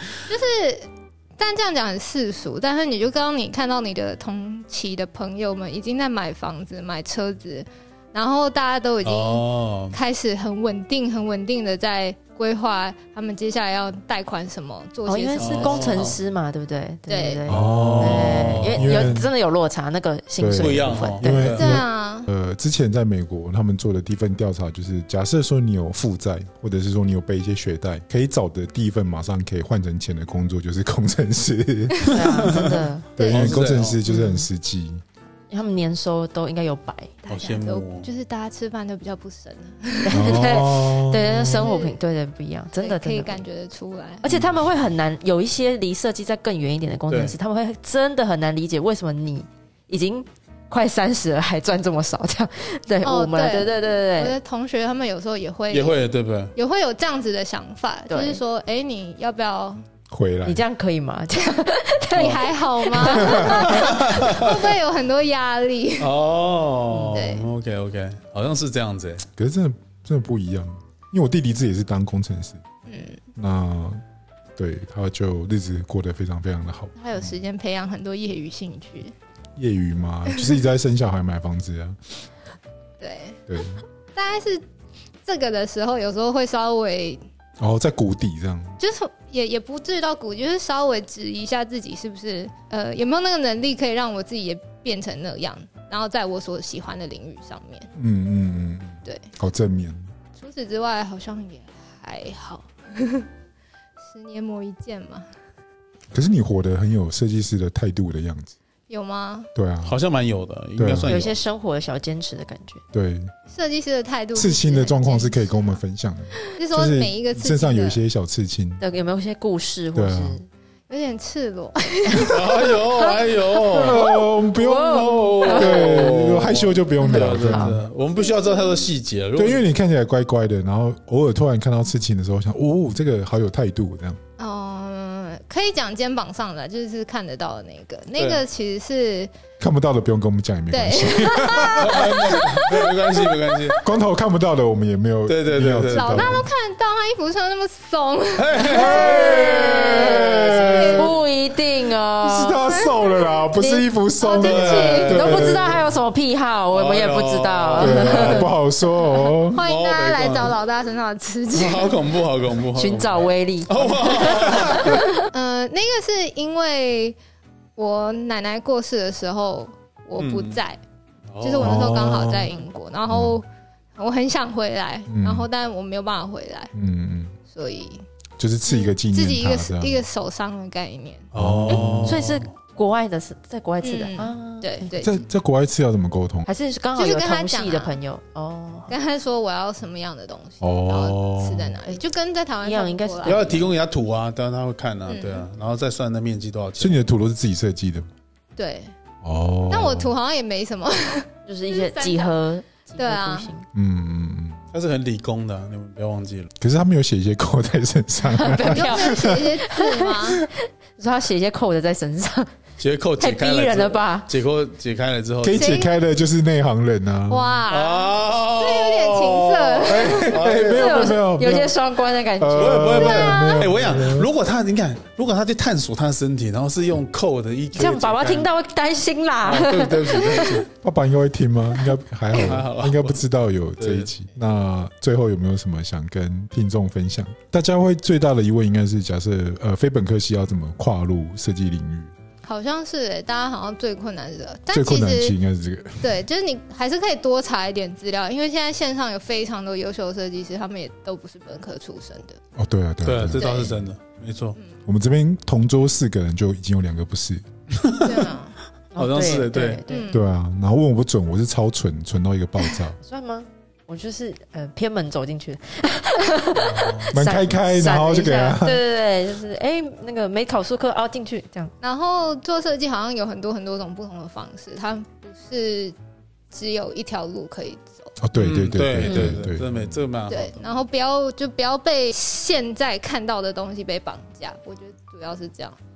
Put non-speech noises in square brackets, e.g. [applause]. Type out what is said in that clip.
但这样讲很世俗。但是你就刚刚你看到你的同期的朋友们已经在买房子、买车子，然后大家都已经哦，开始很稳定、很稳定的在规划他们接下来要贷款什么、做哦，些因为什么。是工程师嘛，对不对？对对哦对，因为有真的有落差，那个薪水对不一的样部分哦，对因为对啊，呃，之前在美国，他们做的第一份调查就是，假设说你有负债，或者是说你有背一些学贷，可以找的第一份马上可以换成钱的工作就是工程 [laughs] 师。对啊，真的，对，对因为哦是工程哦师就是很实际。因为他们年收都应该有百，好羡慕都哦。就是大家吃饭都比较不省啊了， [laughs] 哦对，那生活品对对不一样，真的可真以的感觉得出来。而且他们会很难，有一些离设计再更远一点的工程师，他们会真的很难理解为什么你已经快三十了还赚这么少，这样 [laughs] 对、哦我们啊对对对我对对的同学他们有时候也会也会对不对？也会有这样子的想法，就对是说，哎、你要不要？回对，来你这样可以吗？这样你还好吗？ [laughs] 会不会有很多压力？哦嗯对，OK OK，好像是这样子欸。可是真的真的不一样，因为我弟弟自己也是当工程师，嗯，那对他就日子过得非常非常的好。他有时间培养很多业余兴趣。业余嘛， [laughs] 就是一直在生小孩、买房子啊。对，对，大概是这个的时候，有时候会稍微然后在谷底这样。就是也也不至于到谷，就是稍微质疑一下自己是不是呃有没有那个能力可以让我自己也变成那样，然后在我所喜欢的领域上面。嗯嗯嗯嗯，对，好正面。除此之外，好像也还好， [laughs] 十年磨一剑嘛，可是你活得很有设计师的态度的样子。有吗？对啊，好像蛮有的，应对该啊算有有一。些生活的小坚持的感觉，对，设计师的态度，刺青的状况是可以跟我们，分享的吗，就是就 [laughs] 说是每一个刺青身上有一的些小刺青。对，有没有一些故事或对啊是？有点赤裸，哎呦哎呦，哦，我们不用哦对，有害羞就不用对聊。对对啊对，我们不需要知道太多细节。如果对，因为你看起来乖乖的，然后偶尔突然看到刺青的时候，想哦，这个好有态度，这样。嗯，可以讲肩膀上的，就是看得到的那个，啊那个其实是看不到的不用跟我们讲也没关系， [laughs] 没没关系没关系，光头看不到的我们也没有对对对一定要对知道老的大都看得到，他衣服穿那么松，啊不一定是哦，他瘦了啦，不是衣服瘦哦对不的，起，对都不知道他有什么癖好，我们也不知道。对啊，不好说哦。欢迎大家来哦没关系找老大身上的刺青。 [laughs] 好恐怖好恐怖，好恐怖寻找威力，哦哦呃，那个是因为我奶奶过世的时候我不在，嗯就是我那时候刚好在英国，然后我很想回来，哦嗯然后但我没有办法回来，嗯嗯，所以就是刺一个纪自念己一他这个样一。个手伤的概念。哦所以是国外的是在国外吃的嗯啊，对对，在在国外吃要怎么沟通？还是刚好就是有跟他同系讲的啊朋友哦，跟他说我要什么样的东西，然后哦吃在哪里，就跟在台湾一样差不多应该是啦不要提供给他图啊，当然他会看啊嗯，对啊，然后再算那面积多少所钱以。你的图都是自己设计的对。哦。但我图好像也没什么， [laughs] 就是一些几何对啊几何图形嗯嗯嗯，他是很理工的，你们不要忘记了。可是他们有写一些扣在身上，你用那写一些 [laughs] 字吗？就是他写一些扣的在身上，结构解太开逼人了了之后，吧？结构解开了之后可，以解开的就是内行人啊。哇，啊，这有点情色，哎，哎没有没有没有，有一些双关的感觉。呃不会不会啊没有哎、没有我想，如果他你看，如果他去探索他的身体，然后是用扣的 EQ，这样爸爸解开听。到会担心啦哦啊、。对对不起，对不起，爸爸应该会听吗？应该还好， [laughs] 还好啊吧应该不知道有这一集。那最后有没有什么想跟听众分享？大家会最大的疑问应该是，假设呃非本科系要怎么跨入设计领域？好像是哎，大家好像最困难的，但最其困难的实期应该是这个。对，就是你还是可以多查一点资料，因为现在线上有非常多优秀的设计师，他们也都不是本科出身 [laughs] 的，哦，对啊，对对啊，，这对啊。倒是真的，没错，我们这边同桌四个人就已经有两个不是，对啊，嗯好像是对对对，对啊。然后问我不准，我是超蠢，蠢到一个爆炸。算吗？我就是呃偏门走进去，门开开，闪然后就给闪了一下他。对对对，就是哎那个没考数课哦进去这样。然后做设计好像有很多很多种不同的方式，它不是只有一条路可以走。哦，对对嗯对对对这没这个蛮啊好对的，，然后不要就不要被现在看到的东西被绑架，我觉得主要是这样。